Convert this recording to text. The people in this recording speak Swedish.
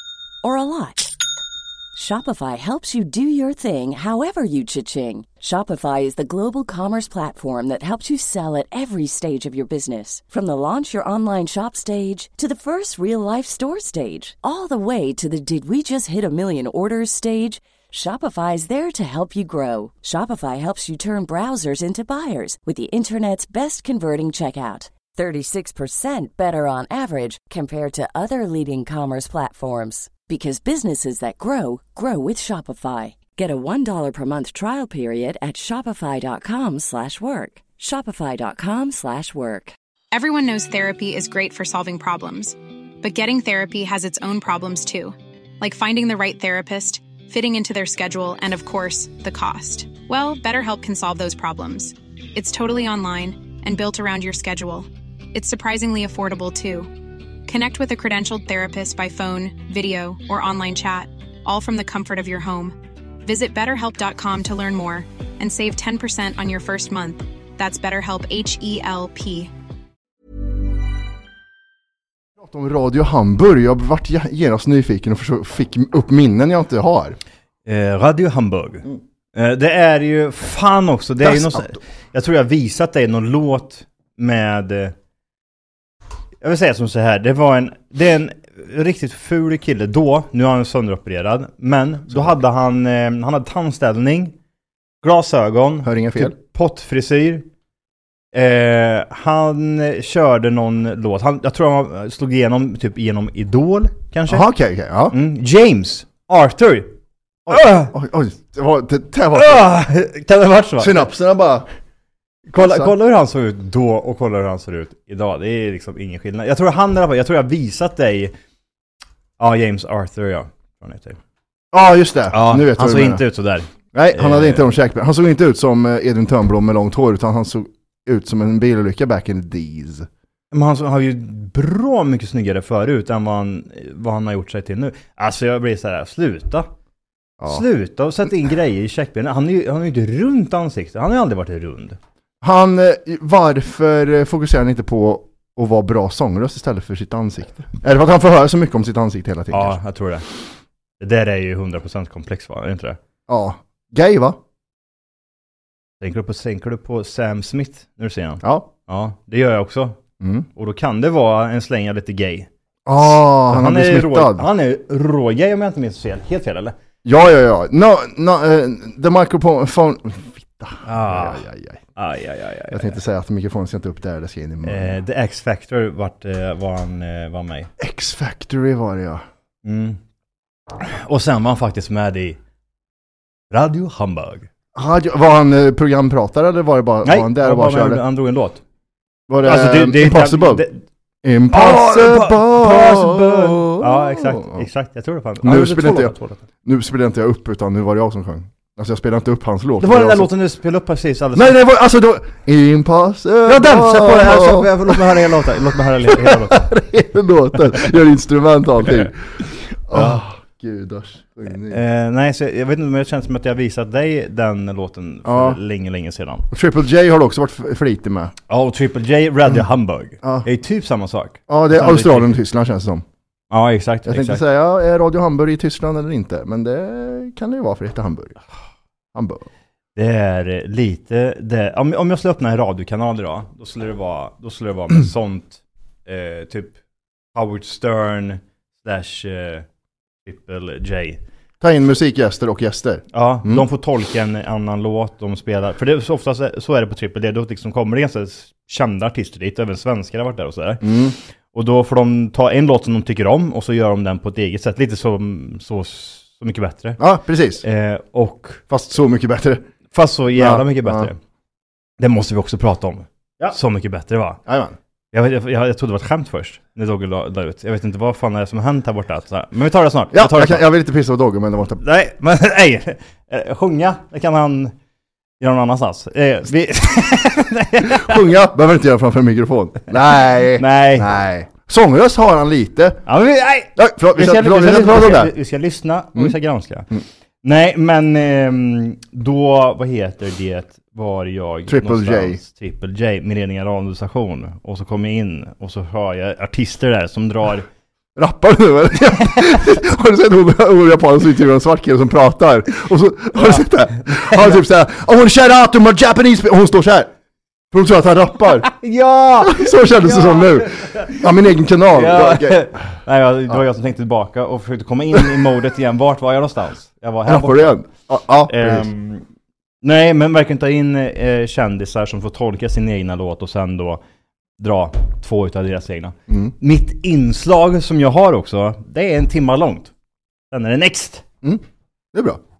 or a lot? Shopify helps you do your thing however you cha-ching. Shopify is the global commerce platform that helps you sell at every stage of your business. From the launch your online shop stage to the first real life store stage, all the way to the did we just hit a million orders stage. Shopify is there to help you grow. Shopify helps you turn browsers into buyers with the internet's best converting checkout. 36% better on average compared to other leading commerce platforms because businesses that grow grow with Shopify. Get a $1 per month trial period at shopify.com/work. shopify.com/work. Everyone knows therapy is great for solving problems, but getting therapy has its own problems too, like finding the right therapist, fitting into their schedule, and of course, the cost. Well, BetterHelp can solve those problems. It's totally online and built around your schedule. It's surprisingly affordable too. Connect with a credentialed therapist by phone, video, or online chat, all from the comfort of your home. Visit betterhelp.com to learn more and save 10% on your first month. That's BetterHelp H E L P. prata om Radio Hamburg. Jag vart ge- genast nyfiken och försö- fick upp minnen jag inte har. Eh, Radio Hamburg. Eh, det är ju, fan också, det är ju Mm. Das något, så- Auto. Jag tror jag visat dig någon låt med... eh, Jag vill säga som så här, det var en... Det är en riktigt ful kille då, nu är han sönderopererad. Men då hade han, eh, han hade tandställning, glasögon, Hör inga fel. typ pottfrisyr. Eh, han eh, körde någon låt, han, jag tror han slog igenom typ genom Idol kanske? Jaha, okej, okej. Ja. Mm, James! Arthur! Öh! Oj, oj, det var... Det, det var Öh! Kan det ha varit så? synapserna bara... Kolla, Så- kolla hur han såg ut då och kolla hur han ser ut idag. Det är liksom ingen skillnad. Jag tror han i alla fall, jag tror jag visat dig... Ja, James Arthur ja. Vad han heter. Ja, just det. Ja, nu vet jag han vad såg du inte menar. ut sådär. Nej, han hade Eh. inte de käkbenen. Han såg inte ut som eh, Edvin Törnblom med långt hår, utan han såg ut som en bilolycka back in the days. Men han har ju bra mycket snyggare förut än vad han, vad han har gjort sig till nu. Alltså jag blir såhär, sluta! Ja. Sluta och sätta in grejer i käkbenen. Han är ju han är ju inte runt ansiktet, han har ju aldrig varit rund. Han, eh, varför eh, fokuserar han inte på att vara bra sångröst istället för sitt ansikte? Är det för att han får höra så mycket om sitt ansikte hela tiden? Ja, kanske? jag tror det. Det där är ju 100% komplex va, är det inte det? ja. Gay va? Tänker du på, tänker du på Sam Smith när du ser honom? Ja. Ja, det gör jag också. Mm. Och då kan det vara en slänga lite gay. Ah, han, har blivit är smittad. Rå, han är rågay om jag inte minns fel. Helt fel eller? Ja, ja, ja. No, no, eh, the microphone... Fitta. Ah. Aj, aj, aj. Aj, aj, aj, aj. Jag tänkte säga att mikrofonen ska inte upp där, det ska in i munnen. Eh, The X-Factor vart, eh, var han eh, var med i. X-Factory var det ja. mm. Och sen var han faktiskt med i Radio Hamburg. Radio, var han eh, programpratare eller var det bara, var han där och bara han, körde? han drog en låt. Var det, Alltså, eh, Impossible? det- Impossible! Impossible! Ja, exakt. Exakt, jag tror det. Fan. Nu Han gjorde spelar två inte jag. låtar, två låtar. Nu spelade inte jag upp utan nu var det jag som sjöng. Alltså jag spelade inte upp hans låt. Det var den jag där som- låten du spelade upp precis alldeles Nej, nej, var, alltså då... Impossible! Ja den! Sätt på den! Här, sätt på- Låt mig höra hela låten. Låt mig höra hela- hela låten. låten, gör instrument och allting. Åh, gudars. Eh, nej, så jag, jag vet inte, men det känns som att jag visat dig den låten för Ja. länge, länge sedan. Och Triple J har du också varit f- flitig med. Ja, och Triple J, Radio Hamburg. Mm. Ja. Det är typ samma sak. Ja, det är Sen det- Australien och Tyskland känns det som. Ja, exakt. Jag tänkte exakt. säga, ja, är Radio Hamburg i Tyskland eller inte? Men det kan det ju vara för det heter Hamburg. Hamburg. Det är eh, lite, det, om, om jag skulle öppna en radiokanal idag, då skulle det vara, då skulle det vara Mm. med sånt, eh, typ Howard Stern slash eh, Triple J. Ta in musikgäster och gäster. Ja, Mm. de får tolka en annan låt, de spelar. För det är så ofta så är det på Triple D, då liksom kommer det ganska kända artister dit, även svenskar har varit där och sådär. Mm. Och då får de ta en låt som de tycker om och så gör de den på ett eget sätt, lite som Så, så mycket bättre. Ja, precis. Eh, och Fast så mycket bättre. fast så jävla Ja, mycket bättre. ja. Det måste vi också prata om. Ja. Så mycket bättre va? Jajamän. Jag, jag, jag, jag trodde det var ett skämt först, när Dogge la, la ut. Jag vet inte vad fan det är som har hänt här borta. Så här. Men vi tar det snart. Ja, vi tar det jag, snart. kan, jag vill inte pissa på Dogge men det var inte... Nej, men nej! Eh, Sjunga, det kan han göra någon annanstans. Eh, vi... Sjunga behöver inte göra framför en mikrofon. Nej. Nej. Nej. Sångröst har han lite. Ja, men vi, nej! Nej, förlåt, vi ska, förlåt, vi ska prata om vi- det. vi ska lyssna och vi ska granska. Nej, men ehm, då, vad heter det, var jag Triple J. någonstans? Triple J, min egen radiostation. Och så kommer jag in och så hör jag artister där som drar Rappar du nu eller? har du sett Ove Japanen som intervjuar en svart kille som pratar? Och så, har du sett det? Han typ såhär I wanna shout out to my Japanese people! Och hon står såhär! För hon tror att han rappar! Ja! Så kändes det som nu! Ja, min egen kanal! ja. Okej. Nej, jag- det var jag som tänkte tillbaka och försökte komma in i modet igen. Vart var jag någonstans? Jag var här Rappar du igen? Ja, ja precis. Ehm, nej, men verkligen ta in eh, kändisar som får tolka sin egna låt och sen då dra två utav deras egna. Mm. Mitt inslag som jag har också, det är en timma långt. Sen är det next. Det är bra.